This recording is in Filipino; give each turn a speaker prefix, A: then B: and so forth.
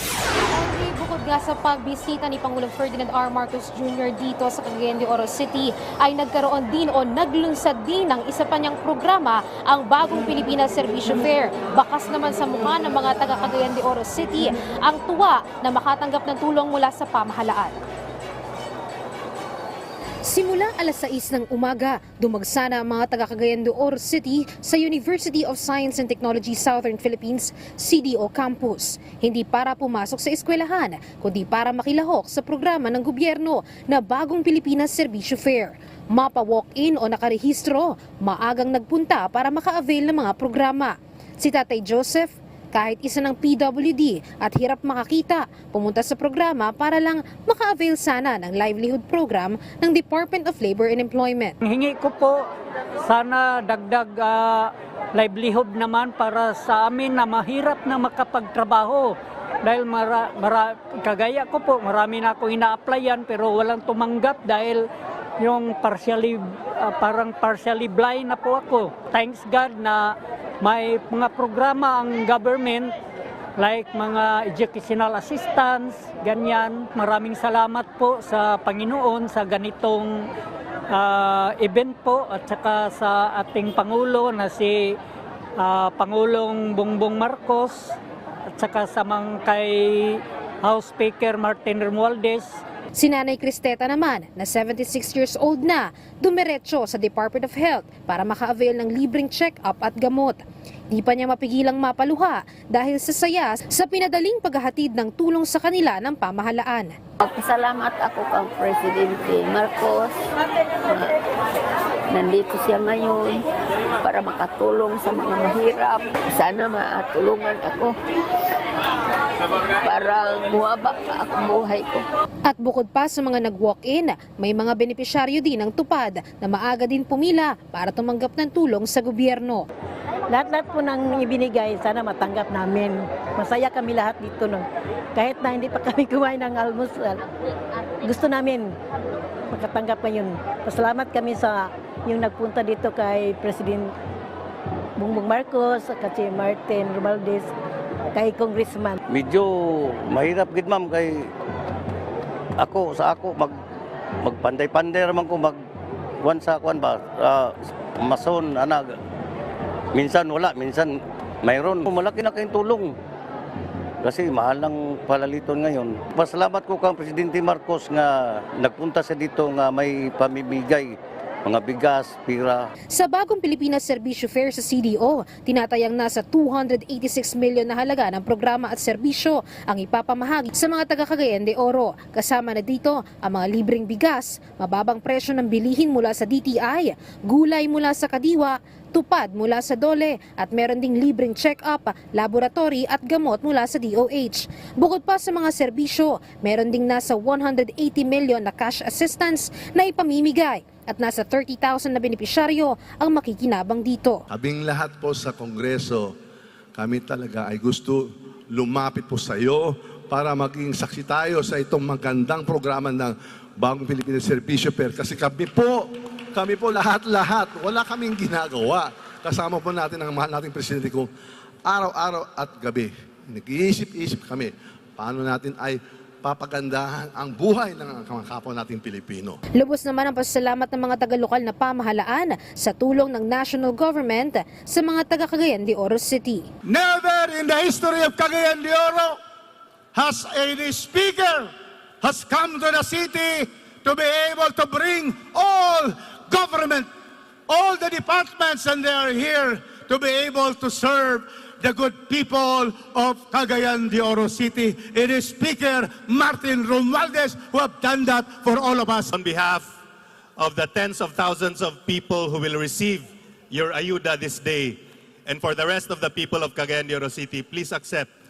A: Nga sa pagbisita ni Pangulong Ferdinand R. Marcos Jr. dito sa Cagayan de Oro City, ay nagkaroon din o naglunsad din ng isa pa niyang programa, ang bagong Pilipinas Servisyo Fair. Bakas naman sa mukha ng mga taga Cagayan de Oro City ang tuwa na makatanggap ng tulong mula sa pamahalaan. Simula alas 6 ng umaga, dumagsana ang mga taga Cagayan de Oro City sa University of Science and Technology Southern Philippines CDO campus. Hindi para pumasok sa eskwelahan, kundi para makilahok sa programa ng gobyerno na Bagong Pilipinas Servisyo Fair. Mapa walk-in o nakarehistro, maagang nagpunta para maka-avail ng mga programa. Si Tatay Joseph, kahit isa ng PWD at hirap makakita, pumunta sa programa para lang maka-avail sana ng livelihood program ng Department of Labor and Employment.
B: Hingi ko po, sana dagdag ah, livelihood naman para sa amin na mahirap na makapagtrabaho. Dahil mara, mara, kagaya ko po, marami na akong ina-applyan pero walang tumanggap dahil yung partially, ah, parang partially blind na po ako. Thanks God na may mga programa ang government like mga educational assistance, ganyan. Maraming salamat po sa Panginoon sa ganitong ah, event po at saka sa ating Pangulo na si ah, Pangulong Bongbong Marcos at saka sa mga kay House Speaker Martin Romualdez
A: Si Nanay Cristeta naman, na 76 years old na, dumiretso sa Department of Health para maka-avail ng libreng check-up at gamot. Di pa niya mapigilang mapaluha dahil sa saya sa pinadaling paghahatid ng tulong sa kanila ng pamahalaan.
C: Pasalamat ako kang Presidente Marcos na nandito siya ngayon para makatulong sa mga mahirap. Sana matulungan ako para buwaba pa ang buhay ko.
A: At bukod pa sa mga nag-walk-in, may mga benepisyaryo din ng tupad na maaga din pumila para tumanggap ng tulong sa gobyerno.
D: Lahat-lahat po ng ibinigay, sana matanggap namin. Masaya kami lahat dito. No? Kahit na hindi pa kami kumain ng almusal, gusto namin makatanggap ngayon. Pasalamat kami sa yung nagpunta dito kay President Bongbong Marcos, at si Martin Romualdez, kay Congressman.
E: medyo mahirap gid ma'am kay ako sa ako mag magpanday-panday raman ko mag kuan sa kuan ba ah, mason ana minsan wala minsan mayroon malaki na kayong tulong kasi mahal ng palaliton ngayon. Pasalamat ko kang Presidente Marcos nga nagpunta sa dito nga may pamimigay mga bigas, pira,
A: Sa bagong Pilipinas Serbisyo Fair sa CDO, tinatayang nasa 286 milyon na halaga ng programa at serbisyo ang ipapamahagi sa mga taga Cagayan de Oro. Kasama na dito ang mga libreng bigas, mababang presyo ng bilihin mula sa DTI, gulay mula sa Kadiwa, tupad mula sa Dole at meron ding libreng check-up, laboratory at gamot mula sa DOH. Bukod pa sa mga serbisyo, meron ding nasa 180 milyon na cash assistance na ipamimigay at nasa 30,000 na benepisyaryo ang makikinabang dito.
F: Kaming lahat po sa Kongreso, kami talaga ay gusto lumapit po sa iyo para maging saksi tayo sa itong magandang programa ng Bagong Pilipinas Servisyo Fair. Kasi kami po, kami po lahat-lahat, wala kaming ginagawa. Kasama po natin ang mahal nating Presidente kung araw-araw at gabi. Nag-iisip-isip kami paano natin ay papagandahan ang buhay ng mga kapwa nating Pilipino.
A: Lubos naman ang pasasalamat ng mga taga-lokal na pamahalaan sa tulong ng national government sa mga taga Cagayan de Oro City.
G: Never in the history of Cagayan de Oro has any speaker has come to the city to be able to bring all government, all the departments, and they are here to be able to serve the good people of Cagayan de Oro City. It is Speaker Martin Romualdez who have done that for all of us.
H: on behalf of the tens of thousands of people who will receive your ayuda this day, and for the rest of the people of Cagayan de Oro City, please accept